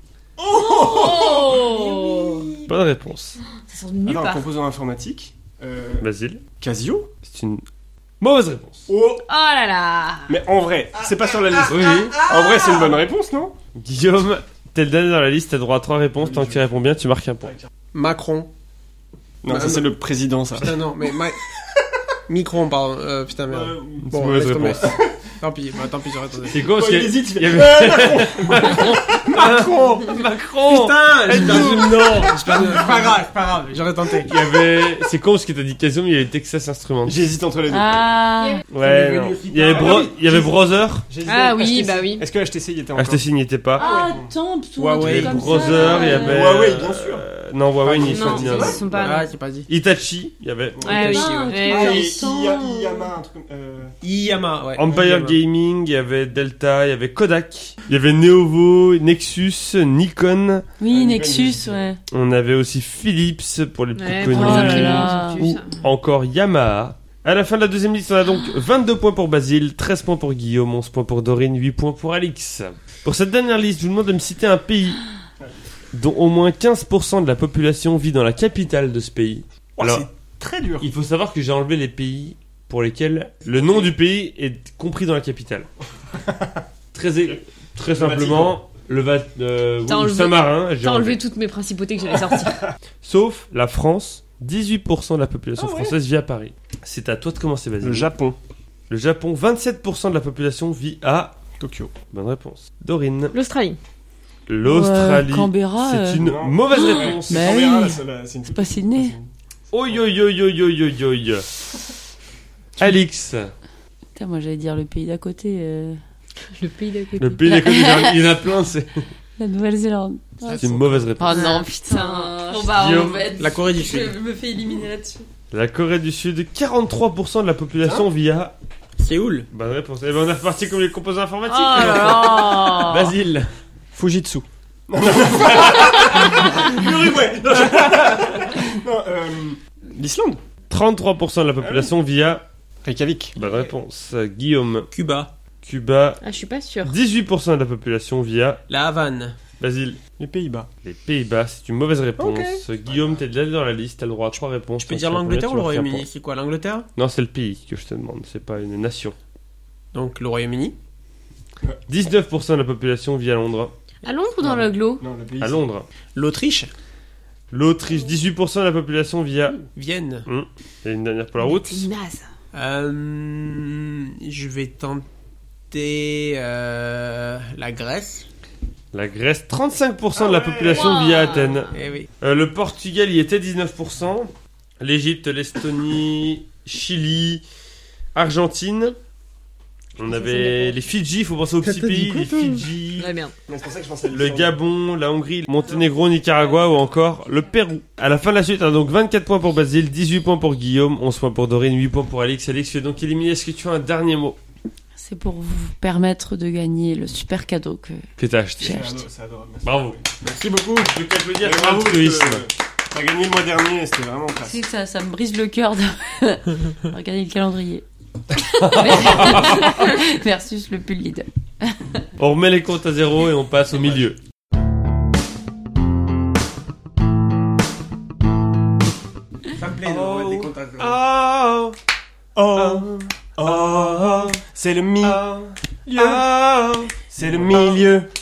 Oh Bonne réponse. Ça sort de nulle Alors, part. composant informatique. Euh, Basile, Casio c'est une mauvaise réponse. Oh Ah, Oh là là Mais en vrai, c'est pas sur la liste. Oui. En vrai, c'est une bonne réponse, non Guillaume, t'es le dernier dans la liste, t'as droit à trois réponses. Tant que tu réponds bien, tu marques un point. Macron. Non, Bah, ça c'est le président, ça. Putain, non, mais. Ma... Micron, pardon. Euh, putain, merde. C'est Bon, une mauvaise laisse tomber. réponse. Tant pis, bah, tant pis, j'aurais tenté. C'est quoi Oh, parce il que- hésite, il fait, Euh, il y avait- Macron Macron Putain j'ai perdu. Non J'ai perdu. Oh, Pas grave, pas grave, j'aurais tenté. Il y avait. C'est con parce que t'as dit Casio, mais il y avait Texas Instruments. J'hésite entre les deux. Ah Ouais, non. Il y avait, Bro- Ah oui, il y avait Brother. J'hésite Ah avec oui, HTC. bah oui. Est-ce que HTC y était encore HTC n'y était pas. Ah, Temp ou un il y Huawei, truc avait comme Brother, ça, il y euh, avait. Huawei, bien sûr. euh, non, Huawei, Ah, ni ils Non, Sony, non. ils sont pas... Ah, j'ai pas dit. Itachi, il y avait. Ouais, oui. Putain, Ouais, putain, Ah, oui. et ils sont- Iya- Iyama, un truc comme- euh, Iyama, ouais. Empire Iyama. Gaming, il y avait Delta, il y avait Kodak, il y avait Neovo, Nexus, Nikon. Oui, Ah, Nexus, Nikon, ouais. On avait aussi Philips pour les plus Ouais, connus. pour les Oh là imprimés, là. ils sont plus, ou ça. encore Yamaha. À la fin de la deuxième liste, on a donc 22 points pour Basile, 13 points pour Guillaume, 11 points pour Dorine, 8 points pour Alix. Pour cette dernière liste, je vous demande de me citer un pays dont au moins 15% de la population vit dans la capitale de ce pays. Oh, Alors, c'est très dur. il faut savoir que j'ai enlevé les pays pour lesquels le nom du pays est compris dans la capitale. Très, é- très simplement, le Va- euh, T'as oui, enlevé- Saint-Marin, j'ai T'as enlevé. enlevé toutes mes principautés que j'allais sortir. Sauf la France, 18% de la population Ah française vit à Paris. C'est à toi de commencer, Basile. Le Japon. Le Japon, 27% de la population vit à. Tokyo. Bonne réponse. Dorine. L'Australie. L'Australie. Ouais, Canberra, c'est euh, une Non. mauvaise réponse. Mais- Bah On verra, oui. là, ça, là, c'est une- c'est pas Sydney. Oi, oi, oi, oi, oi, oi, oi. Alix. Putain, moi j'allais dire le pays d'à côté, euh, Le pays d'à côté. Le pays des côtés, il y en a plein, c'est la Nouvelle-Zélande. Ah, c'est une mauvaise réponse. Oh non, putain. putain. Bon, bah, Ah, Guillaume. fait. La Corée du Sud. me fais éliminer là-dessus. La Corée du Sud, 43% de la population vit à. Séoul. Bonne réponse. Et ben on est reparti comme les composants Oh informatiques. là là Basile. Fujitsu. Uruguay. Non, je- Non, euh, L'Islande 33% de la population via. Reykjavik. Bonne réponse. Guillaume, Cuba, Cuba. Ah, je suis pas sûre. 18% de la population via. la Havane. Basile, Les Pays-Bas. les Pays-Bas. C'est une mauvaise réponse. Guillaume, t'es déjà dans la liste. T'as le droit à 3 réponses. Je peux Donc, dire sur la l'Angleterre ou le première, tu vas Royaume-Uni C'est quoi l'Angleterre faire point. Non, c'est le pays que je te demande. C'est pas une nation. Donc le Royaume-Uni. 19% de la population vit à Londres. À Londres ou dans le Glo Non, le pays. À Londres. L'Autriche, L'Autriche, 18% de la population vit à. Vienne. Et une dernière pour la route. C'est naze. Euh, je vais tenter euh, la Grèce. La Grèce, 35% Ah de la population Wow. vit à Athènes. Eh oui. Euh, le Portugal y était 19%. L'Égypte, l'Estonie, Chili, Argentine. On pensais avait que les Fidji, il faut penser aux petits pays, les Fidji, Ouais, merde. Non, c'est pour ça que je pensais à le l'Islande. Gabon, la Hongrie, le Monténégro, Nicaragua ou encore le Pérou. À la fin de la suite, hein, donc 24 points pour Basile, 18 points pour Guillaume, 11 points pour Dorine, 8 points pour Alex. Alex, tu es donc éliminé. Est-ce que tu as un dernier mot C'est pour vous permettre de gagner le super cadeau que. que t'as acheté J'ai C'est acheté. ado- c'est adorable, merci. Bravo. Merci beaucoup. Je peux t'applaudir, Et c'est bravo, un parce altruisme. que T'as gagné le mois dernier, c'était vraiment classe. C'est que ça, ça me brise le cœur de regarder le calendrier. Versus le pull Lidl. On remet les comptes à zéro et on passe au milieu. Ça me de remettre des comptes à Oh, Oh, oh, c'est le mi, c'est le milieu. milieu.